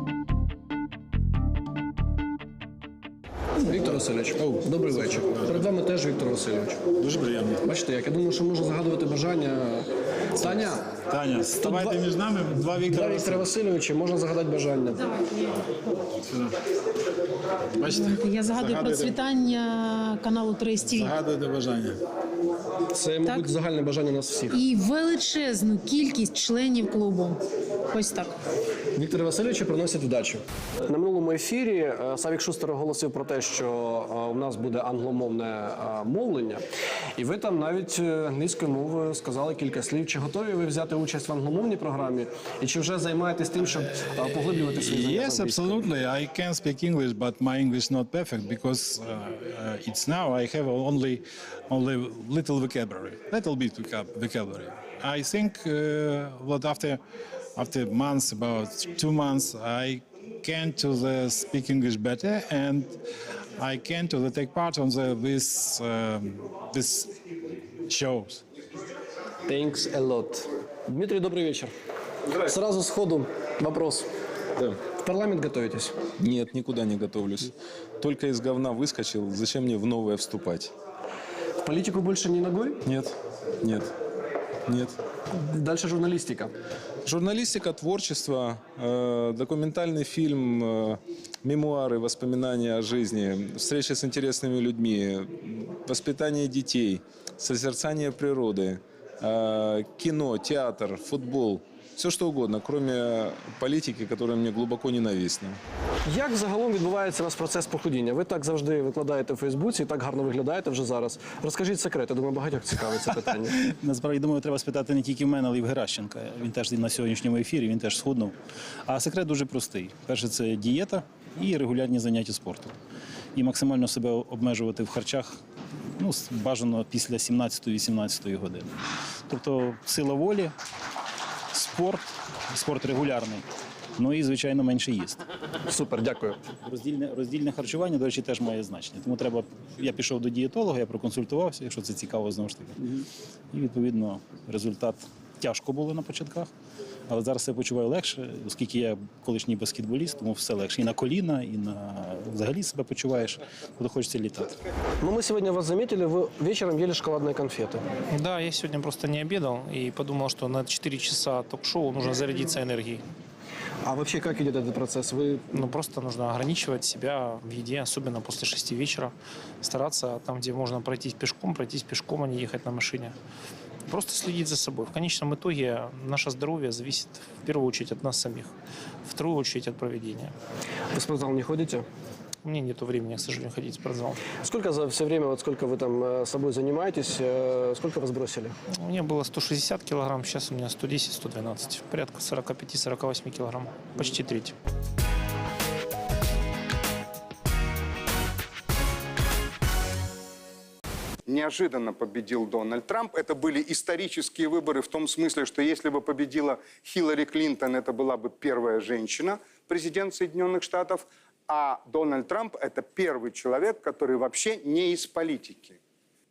Віктор Васильович, добрий вечір. Перед вами теж Віктор Васильович. Дуже приємно. Бачите, як я думаю, що можна загадувати бажання. Таня, Таня, ставайте між нами два Віктора. Віктора Васильовича можна загадати бажання. Сюди. Бачите? Я згадую процвітання каналу Трейс Загадую Загадуйте бажання. Це, мабуть, загальне бажання нас всіх. і величезну кількість членів клубу. Ось так. Віктора Васильовича приносять вдачу. На минулому ефірі е, Савік Шустер оголосив про те, що е, у нас буде англомовне е, мовлення, і ви там навіть англійською мовою сказали кілька слів. Чи готові ви взяти участь в англомовній програмі? І чи вже займаєтесь тим, щоб поглиблювати з Yes, absolutely. I can speak English, but my English not perfect because uh, uh, it's now I have only only little vocabulary, little bit vocabulary. I think uh, what after after months, about two months, I can to the speak English better and I can to the take part on the this um, this shows. Thanks a lot. Дмитрий, добрый вечер. Сразу сходу вопрос. Да. В парламент готовитесь? Нет, никуда не готовлюсь. Только из говна выскочил. Зачем мне в новое вступать? В политику больше не ногой? Нет, нет, нет. Дальше журналистика. Журналистика, творчество, э, документальный фильм, э, мемуары, воспоминания о жизни, встречи с интересными людьми, воспитание детей, созерцание природы, э, кино, театр, футбол. Все что угодно, кроме политики, которая мне глубоко ненавистна. Як загалом відбувається у вас процес похудіння? Ви так завжди викладаєте в Фейсбуці і так гарно виглядаєте вже зараз. Розкажіть секрет. Я думаю, багатьох цікавить це питання. Насправді думаю, треба спитати не тільки в мене, але й в Геращенка. Він теж на сьогоднішньому ефірі, він теж схуднув. А секрет дуже простий: перше це дієта і регулярні заняття спорту. І максимально себе обмежувати в харчах. Ну, бажано після 17-18 години. Тобто сила волі, спорт, спорт регулярний. Ну і, звичайно, менше їсти. Супер, дякую. Роздільне, роздільне харчування, до речі, теж має значення. Тому треба. Я пішов до дієтолога, я проконсультувався, якщо це цікаво знову ж таки. І відповідно результат тяжко було на початках, але зараз я почуваю легше, оскільки я колишній баскетболіст, тому все легше. І на коліна, і на взагалі себе почуваєш, коли хочеться літати. Ну, ми сьогодні вас замітили, ви вечором їли шоколадні конфети. Так, да, я сьогодні просто не обідав і подумав, що на 4 часа ток-шоу нужно зарядитися енергією. А вообще как идет этот процесс? Вы... Ну, просто нужно ограничивать себя в еде, особенно после шести вечера. Стараться там, где можно пройтись пешком, пройтись пешком, а не ехать на машине. Просто следить за собой. В конечном итоге наше здоровье зависит в первую очередь от нас самих, в вторую очередь от проведения. в спортзал не ходите? У меня нет времени, к сожалению, ходить в спортзал. Сколько за все время, вот сколько вы там э, собой занимаетесь, э, сколько вы сбросили? У меня было 160 килограмм, сейчас у меня 110-112. Порядка 45-48 килограмм. Почти треть. Неожиданно победил Дональд Трамп. Это были исторические выборы в том смысле, что если бы победила Хиллари Клинтон, это была бы первая женщина, президент Соединенных Штатов, а Дональд Трамп – это первый человек, который вообще не из политики.